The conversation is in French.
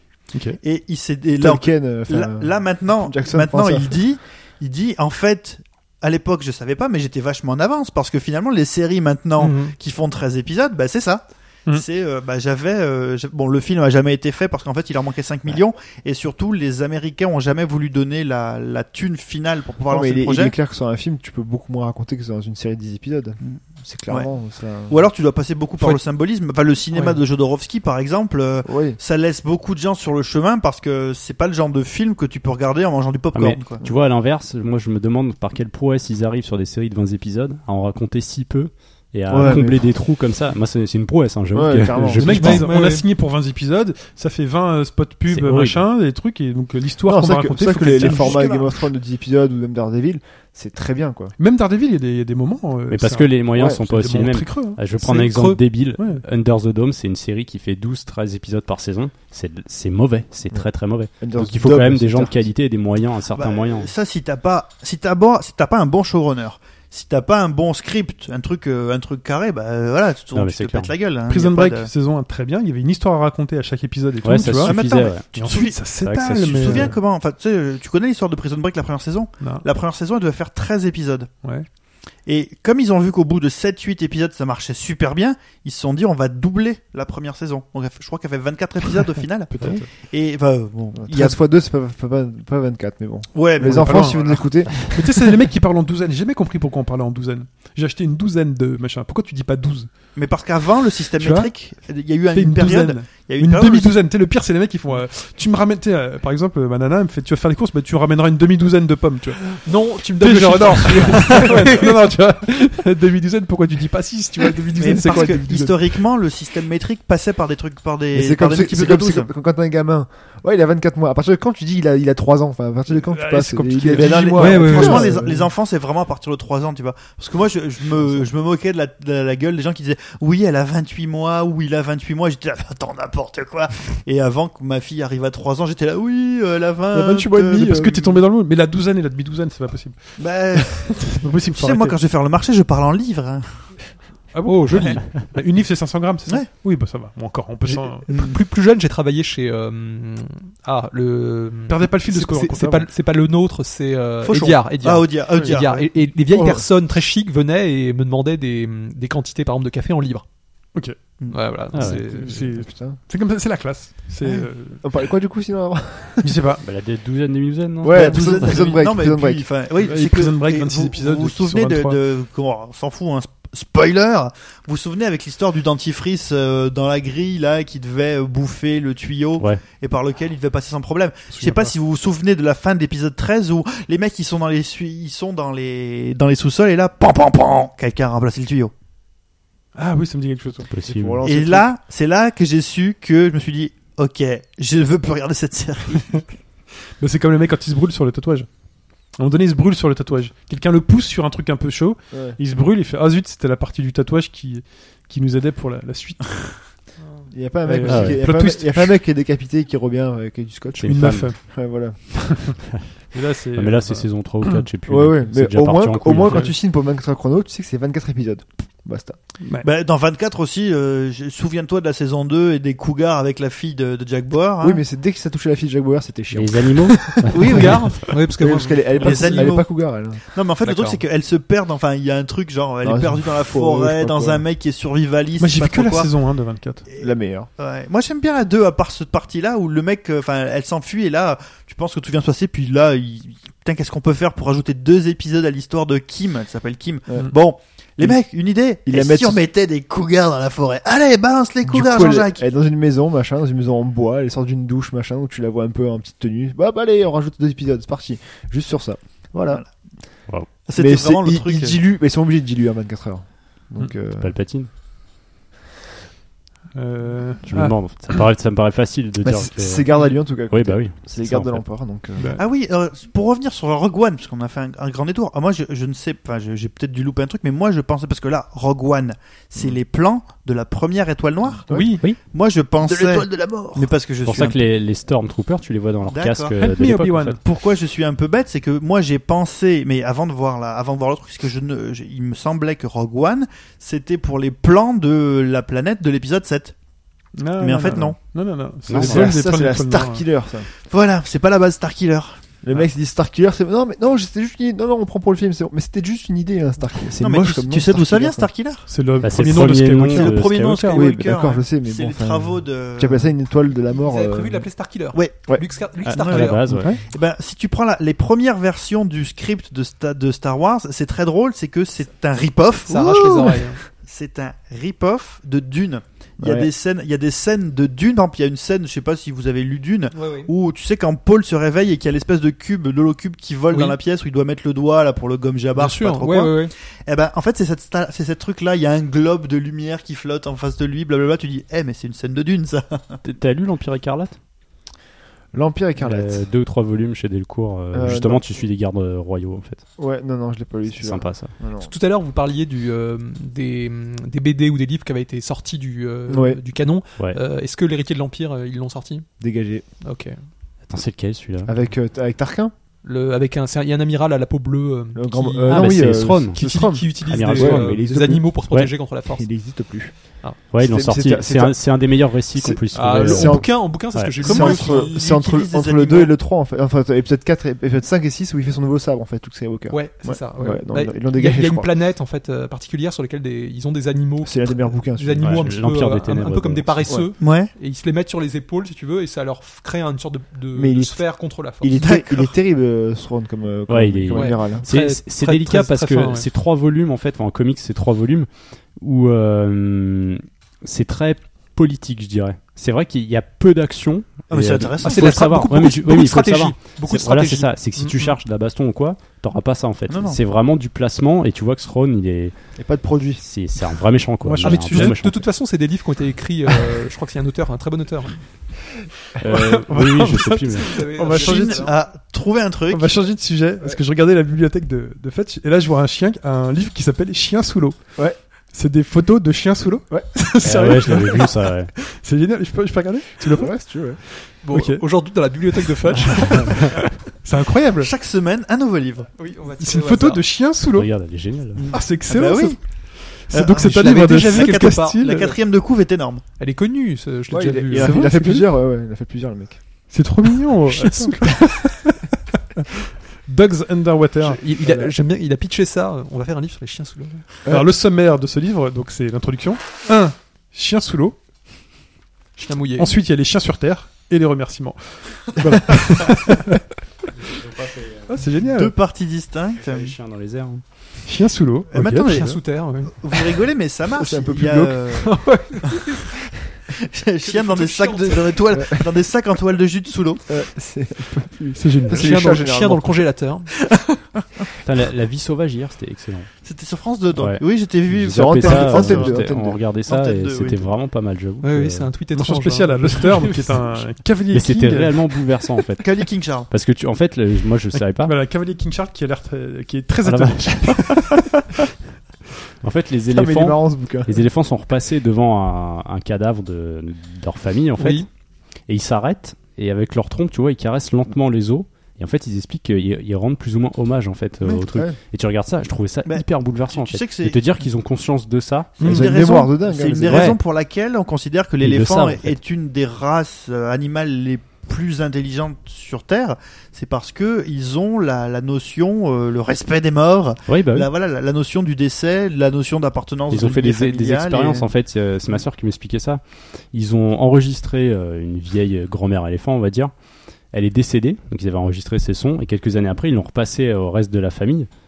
Ok. Et il s'est, et là, Tolkien. euh, enfin, là, là, maintenant, Jackson maintenant prend ça. il dit, il dit, en fait, à l'époque, je savais pas, mais j'étais vachement en avance parce que finalement, les séries maintenant, Mhm. qui font 13 épisodes, bah c'est ça. Mm. C'est euh, bah j'avais euh, j'ai- bon le film a jamais été fait parce qu'en fait il leur manquait 5 millions et surtout les américains ont jamais voulu donner la la thune finale pour pouvoir Non, mais il, est, lancer le il est projet. clair que sur un film, tu peux beaucoup moins raconter que dans une série de 10 épisodes. Mm. C'est clairement ça. Ou alors tu dois passer beaucoup par Faut le symbolisme. Enfin le cinéma Ouais. de Jodorowsky par exemple, euh, Oui. ça laisse beaucoup de gens sur le chemin parce que c'est pas le genre de film que tu peux regarder en mangeant du popcorn Ah, mais quoi. Tu vois, à l'inverse, moi je me demande par quelle prouesse ils arrivent sur des séries de 20 épisodes à en raconter si peu et à Ouais, combler des trous comme ça. Moi, c'est c'est une prouesse, hein, j'avoue Ouais, que clairement. je Les mecs pense disent, pas. on Ouais, a ouais. signé pour 20 épisodes, ça fait 20 spots pub, C'est horrible. machin, des trucs, et donc euh, l'histoire Non, qu'on c'est va vrai que, raconter. c'est vrai faut que les, qu'elle les tienne formats jusque-là. Game of Thrones de 10 épisodes ou même Daredevil, c'est très bien quoi. Même Daredevil, il y a des- il y, a des moments. euh, Mais parce c'est que un- les moyens ouais, sont c'est pas des aussi les moments mêmes. très creux, hein. Ah, Je vais prendre un C'est exemple creux. débile. Ouais. Under the Dome, c'est une série qui fait 12-13 épisodes par saison. C'est c'est mauvais, c'est Ouais. très très mauvais. Under Donc the il faut Dome, quand même c'est euh, des gens de clair. qualité et des moyens, un certain Bah, moyen. Ça si t'as pas si t'as pas si t'as pas un bon showrunner, si t'as pas un bon script, un truc euh, un truc carré, bah euh, voilà, tu, te- Non, mais tu te c'est clair. pètes la gueule. hein. Prison Y a pas Break, de- saison 1, très bien. Il y avait une histoire à raconter à chaque épisode et tout, Ouais, tu ça vois. Ah, mais attends, suffisait. ouais. Et Tu te ensuite, souvi- ça vrai que ça s'étale, se mais. Tu te souviens euh, comment Enfin, tu sais, tu connais l'histoire de Prison Break, la première saison non. La première saison, elle devait faire 13 épisodes. Ouais. Et comme ils ont vu qu'au bout de 7-8 épisodes ça marchait super bien, ils se sont dit on va doubler la première saison. Donc, je crois qu'elle fait 24 épisodes au final. Peut-être. Et bah, bon, il y a... 13 x 2, c'est pas, pas, pas- pas 24, mais bon. Ouais, mais Les bon, enfants, loin, si vous voilà. nous écoutez, Mais tu sais, c'est les mecs qui parlent en douzaine. J'ai jamais compris pourquoi on parlait en douzaine. J'ai acheté une douzaine de machins. Pourquoi tu dis pas douze mais parce qu'avant le système Tu vois métrique, il y a eu Fais une, période, douzaine. il y a eu Une période où le demi-douzaine. Tu sais, le pire, c'est les mecs qui font. euh, tu me ramènes. tu sais, euh, par exemple, euh, ma nana elle me fait Tu vas faire les courses, bah, tu ramèneras une demi-douzaine de pommes, tu vois. Non, tu me Tu donnes sais, le genre, chiffre. non. Ouais, non, non, tu vois. demi-douzaine, pourquoi tu dis pas six Tu vois, Mais demi-douzaine, c'est parce quoi que une demi-douzaine historiquement, le système métrique passait par des trucs, par mais des, c'est par comme, des c'est- multiples c'est de comme- c'est 12. comme- quand t'as un gamin. Ouais, il a 24 mois. À partir de quand tu dis il a, il a 3 ans Enfin, à partir de quand tu Ouais, passes c'est compliqué. il a- il a- Ouais, il a- ouais, ouais. Franchement, euh, Eh ben, les, les enfants, c'est vraiment à partir de 3 ans, tu vois. Parce que moi, je, je me, je me moquais de la, de la gueule des gens qui disaient Oui, elle a 28 mois, ou il a 28 mois. J'étais là, attends, n'importe quoi. Et avant que ma fille arrive à 3 ans, j'étais là, oui, euh, elle a 20. Il y a 28 mois et demi, euh, parce que t'es tombé dans le moule. Mais la douzaine et la demi-douzaine, c'est pas possible. Bah, C'est pas possible. tu faut sais, moi, arrêter. quand je vais faire le marché, je parle en livres. hein. Ah Oh, bon, joli. Une livre, c'est 500 grammes, c'est ça Ouais. Oui, bah ça va. Bon, encore, on peut s'en. Plus, plus jeune, j'ai travaillé chez euh, ah le Perdez pas le fil de ce que l'on c'est- raconte c'est avant. pas c'est pas le nôtre, c'est euh, Fauchon. Ediard, Ediard. Ah, Odia, Odia. Ediard. Et, et les vieilles Oh. personnes très chic venaient et me demandaient des, des quantités par exemple de café en libre. Ok. Ouais, voilà. Ah c'est- C'est Eh, Putain. c'est comme ça, c'est la classe. C'est. euh, On parlait quoi du coup sinon avant Je sais pas. Bah, la douzaine, demi-douzaine, non Ouais, Prison- Prison- Prison Break, Non, mais Prison puis, Break. enfin, oui, Ouais, c'est Prison que- Break, et 26 vous- épisodes, Vous vous qui sont souvenez de, 23. de- comment, on s'en fout, hein, sp- spoiler. Vous vous souvenez avec l'histoire du dentifrice euh, dans la grille là, qui devait euh, bouffer le tuyau Ouais. et par lequel il devait passer sans problème. me Je sais pas, souviens si vous vous souvenez de la fin de l'épisode 13 où les mecs ils sont dans les sui- ils sont dans les dans les sous-sols et là, pan pan pan, quelqu'un a remplacé le tuyau. Ah oui, ça me dit quelque chose. toi. Possible. Pour relancer Et le là, c'est là que j'ai su que je me suis dit, ok, je ne veux plus regarder cette série. Bah, c'est comme le mec quand il se brûle sur le tatouage. À un moment donné, il se brûle sur le tatouage. Quelqu'un le pousse sur un truc un peu chaud, truc. Ouais. il se brûle, il fait Ah zut, c'était la partie du tatouage qui, qui nous aidait pour la, la suite. Il y a pas un mec, Ouais, aussi ouais. qui- il y a Plot pas un mec- twist. il y a pas un mec qui est décapité qui revient avec du scotch. C'est Une une meuf. femme. Ouais, voilà. Mais là, c'est. bah, Ah, mais là, c'est voilà. saison 3 ou 4, je sais plus. Ouais, ouais. C'est Mais déjà au parti moins, en au couille, moins ouais. quand tu signes pour 24 chrono, tu sais que c'est 24 épisodes. Basta. Bah, dans 24 aussi, euh, je- souviens-toi de la saison 2 et des cougars avec la fille de, de Jack Bauer. hein. Oui, mais c'est dès que ça touchait la fille de Jack Bauer, c'était chiant. Les animaux Oui, regarde. oui, parce que Oui, moi, parce qu'elle est, elle est pas, Les elle est animaux. pas cougar, elle. Non, mais en fait, le truc, D'accord. c'est qu'elle se perd. Enfin, il y a un truc genre, elle Ah, est c'est perdue dans la faux, je sais forêt, pas dans quoi. un mec qui est survivaliste. Moi, j'ai pas vu que trop la quoi. saison 1 de 24. Et- La meilleure. ouais. Moi, j'aime bien la 2 à part cette partie-là où le mec, euh, enfin, elle s'enfuit et là, tu penses que tout vient de se passer. Puis là, il... putain, qu'est-ce qu'on peut faire pour ajouter deux épisodes à l'histoire de Kim Elle s'appelle Kim. Ouais. Bon, les Il- mecs, une idée. il Et la si met on sous- mettait des cougars dans la forêt Allez, balance les Du cougars, coup, elle- Jean-Jacques. Elle est dans une maison, machin, dans une maison en bois, elle sort d'une douche, machin, donc tu la vois un peu en petite tenue. Bah, bah allez, on rajoute deux épisodes, c'est parti. Juste sur ça. Voilà. C'était mais vraiment c'est- le ils- truc. euh. Ils diluent, mais ils sont obligés de diluer à 24 heures. Hmm. Donc, euh, Palpatine. Euh, Je ah, me demande. Ça, me paraît- ça me paraît facile de bah, dire c'est- que. c'est garde à lui en tout cas. Oui, bah oui. C'est les ça, gardes de en fait. l'empereur, donc. euh, bah, Ah oui, euh, pour revenir sur Rogue One, parce qu'on a fait un, un grand détour. Ah, moi, je, je ne sais pas, je- j'ai peut-être dû louper un truc, mais moi, je pensais, parce que là, Rogue One, c'est les plans de la première étoile noire. Oui. Moi, je pensais. Mm. de la mort. Mais parce que je C'est pour suis. ça un- que les, les Stormtroopers, tu les vois dans leur D'accord. casque. euh, Help de me, l'époque, Obi-Wan. en fait. Pourquoi je suis un peu bête, c'est que moi, j'ai pensé, mais avant de voir la, avant de voir le truc, parce que je ne, je- il me semblait que Rogue One, c'était pour les plans de la planète de l'épisode 7. Ah, Non, mais en non, fait, non. Non, non, non. C'est Non, les c'est vols Ça, des ça, trolls c'est la des trolls Star noirs. Killer, hein. ça. Voilà, c'est pas la base Starkiller. Le mec, il dit Star Killer, c'est. Non, mais non, c'était juste une idée. Non, non, on prend pour le film, c'est bon. Mais c'était juste une idée, hein, Star Killer. C'est Non, mais moche tu, comme tu nom, sais d'où ça Star vient, Killer, Starkiller C'est le Bah, c'est premier le nom de premier nom Skywalker. C'est le Euh, premier nom Skywalker. quoi. Oui, Skywalker. mais d'accord, hein. je sais, mais C'est bon. les enfin, travaux de. Tu appelles ça une étoile de la ils mort. avaient euh, prévu de l'appeler Star Killer. Ouais. Ouais. Luke, Scar- Luke À- à Starkiller. la base, Ah, ouais. bah, Ouais. Eh ben, si tu prends la- les premières versions du script de, Sta- de Star Wars, c'est très drôle, c'est que c'est un rip-off. Ça arrache les Ouh oreilles. C'est un rip-off de Dune. Il y a Ouais. des scènes, il y a des scènes de Dune. Par exemple, il y a une scène, je sais pas si vous avez lu Dune, Ouais, ouais. où tu sais quand Paul se réveille et qu'il y a l'espèce de cube, de l'holocube qui vole Oui. dans la pièce où il doit mettre le doigt là pour le gomme jabar, Bien je sais pas sûr. trop Ouais, quoi. ouais, ouais. Eh ben, en fait, c'est cette, sta- c'est cette truc là. Il y a un globe de lumière qui flotte en face de lui, blablabla. Tu dis, eh, mais c'est une scène de Dune, ça. T- T'as lu l'Empire écarlate L'Empire écarlate. Euh, Deux ou trois volumes chez Delcourt. euh, Euh, justement, non. tu suis des gardes euh, royaux en fait. Ouais, non, non, je l'ai pas lu C'est celui-là. sympa ça. Non, non. Tout à l'heure, vous parliez du, euh, des, des BD ou des livres qui avaient été sortis du, euh, Ouais. du canon. Ouais. Euh, Est-ce que l'héritier de l'Empire, euh, ils l'ont sorti Dégagé. Ok. Ah, Attends, c'est lequel celui-là Avec, euh, t- avec Tarquin Le, avec un, c'est un- il y a un amiral à la peau bleue euh, Le qui- grand- qui, euh, Ah, non, bah, oui, c'est euh, Sron. qui- qui- Strom. qui utilise Amiral des, Swan, euh, mais il des existe animaux pour se Ouais. protéger contre la force. Il n'existe plus. Ouais, ils l'ont C'était- sorti. c'était- C'est un, c'est un des meilleurs récits c'est- qu'on puisse Ah, trouver. euh, le- c'est en en- bouquin, en bouquin, c'est ce Ouais. que j'ai lu. C'est Comment entre, est-ce qu'il c'est entre, utilise des entre le animaux 2 et le 3, en fait. Enfin, épisode 4, et- épisode 5 et 6, où il fait son nouveau sabre, en fait, Luke Skywalker. Ouais, c'est Ouais, ça. ouais, non, Bah, ils l'ont- ils l'ont il y a- dégagé, Il y je a une crois. planète en fait euh, particulière sur laquelle des, ils ont des animaux, C'est l'un des meilleurs bouquins. des celui-là. animaux Ouais, un petit peu, l'Empire euh, des un- un, Ténèbres peu comme de- des paresseux, Ouais. et ils se les mettent sur les épaules si tu veux, et ça leur f- crée une sorte de, de, Mais il de est- sphère contre la force. Il est, ter- D'accord. il est terrible, euh, Sron, comme, euh, comme, Ouais, il est- comme ouais. amiral. hein. Très- C'est- C'est c'est très- délicat très- parce que très fin, ouais. c'est trois volumes en fait, enfin, en comics c'est trois volumes où euh, c'est très politique je dirais. C'est vrai qu'il y a peu d'action. Ah, mais Et, c'est euh, intéressant. Ah, faut c'est le la stra- savoir. beaucoup, Ouais, mais beaucoup- tu- oui, beaucoup mais de il faut le stratégie. savoir. Beaucoup de C'est- Voilà, c'est stratégie. ça. C'est que si tu Mm, mm. cherches de la baston ou quoi, t'auras pas ça en fait. Non, non. C'est vraiment du placement et tu vois que Sron, il est, Il n'y a pas de produit. c'est c'est un vrai méchant quoi. Moi, je- Ah, Il mais est un tu- vrai de, méchant. de toute façon, c'est des livres qui ont été écrits. euh, je crois que c'est un auteur, un très bon auteur. Euh, oui, oui, je sais plus. mais- Vous avez- On va vous avez- changer Chine a trouvé un Ah, truc. bah, On va changer de sujet parce que je regardais la bibliothèque de, de Fetch et là je vois un chien, un livre qui s'appelle Chien sous l'eau. Ouais. C'est des photos de chiens sous l'eau. Ouais. Sérieux Ah ouais, je l'avais vu ça. ouais. C'est génial. Je peux, je peux regarder Tu le prends Ouais, si tu veux. Bon, Ok. Aujourd'hui, dans la bibliothèque de Fudge, C'est incroyable. Chaque semaine, un nouveau livre. Oui, on va tirer C'est une au photo hasard. de chien sous l'eau. Regarde, elle est géniale. Ah, c'est Ah excellent. bah oui. ça. C'est donc Euh, cet je l'avais livre de déjà vu Seth quelque part. Castile. La quatrième de couve est énorme. Elle est connue, ce- je l'ai Ouais, il, déjà a- vue. il a, C'est il a vrai, fait c'est plusieurs, ouais, ouais, il a fait plusieurs, le mec. C'est trop mignon. Chien sous l'eau. Dogs Underwater. Je- il- il a- J'aime bien, il a pitché ça. On va faire un livre sur les chiens sous l'eau. Alors le sommaire de ce livre, donc c'est l'introduction. 1. Chien sous l'eau. Chien mouillé. Ensuite, il y a les chiens sur terre et les remerciements. Voilà. ah, c'est génial. Deux parties distinctes. Les chiens dans les airs. hein. Chien sous l'eau. Euh, mais attends, Ok, mais- très Chien bien. sous terre. oui. Vous rigolez, mais ça marche. C'est un peu Il plus y a, glauque. euh, Chien dans des sacs, de- dans des toiles, dans des sacs en toile de jute sous l'eau. Euh, c'est C'est génial. c'est les Chien chats, dans, chien généralement. dans le congélateur. Putain, la, la vie sauvage hier, c'était excellent. C'était sur France 2, donc. Ouais. Oui, j'étais vu. J'ai sur zappé Antenne- ça, Antenne deux, j'étais- Antenne on deux. regardait ça Antenne et deux, oui. c'était vraiment pas mal, j'avoue. Oui, Euh, oui, c'est un tweet Mention étrange. spéciale hein. à Luster, qui est un cavalier Mais king. c'était réellement bouleversant en fait. Kali King Charles. Parce que tu, en fait, le- moi je savais pas. Voilà, Bah, cavalier king shark qui a l'air très- qui est très Ah, la étonné. En fait, les Ah, mais il est éléphants, marrant ce bouquin. les éléphants sont repassés devant un, un cadavre de, de leur famille en fait, Oui. et ils s'arrêtent et avec leur trompe, tu vois, ils caressent lentement les os. Et en fait, ils expliquent qu'ils ils rendent plus ou moins hommage en fait euh, Ouais, au truc. Ouais. Et tu regardes ça, je trouvais ça Mais hyper bouleversant. tu en sais fait. que c'est- Et te dire qu'ils ont conscience de ça. C'est une Ils ont des une raisons- mémoire de dingue. C'est hein, une les des éléphants. Ouais. raisons pour laquelle on considère que Ils le l'éléphant savent, en est, fait. est une des races euh, animales les plus intelligentes sur Terre. C'est parce que ils ont la, la notion, euh, le respect des morts, Oui, bah oui. la, voilà, la, la notion du décès, la notion d'appartenance. Ils ont fait des, des familiale et- expériences en fait. Euh, C'est ma sœur qui m'expliquait ça. Ils ont enregistré euh, une vieille grand-mère éléphant, on va dire. Elle est décédée, donc ils avaient enregistré ses sons et quelques années après, ils l'ont repassé euh, au reste de la famille.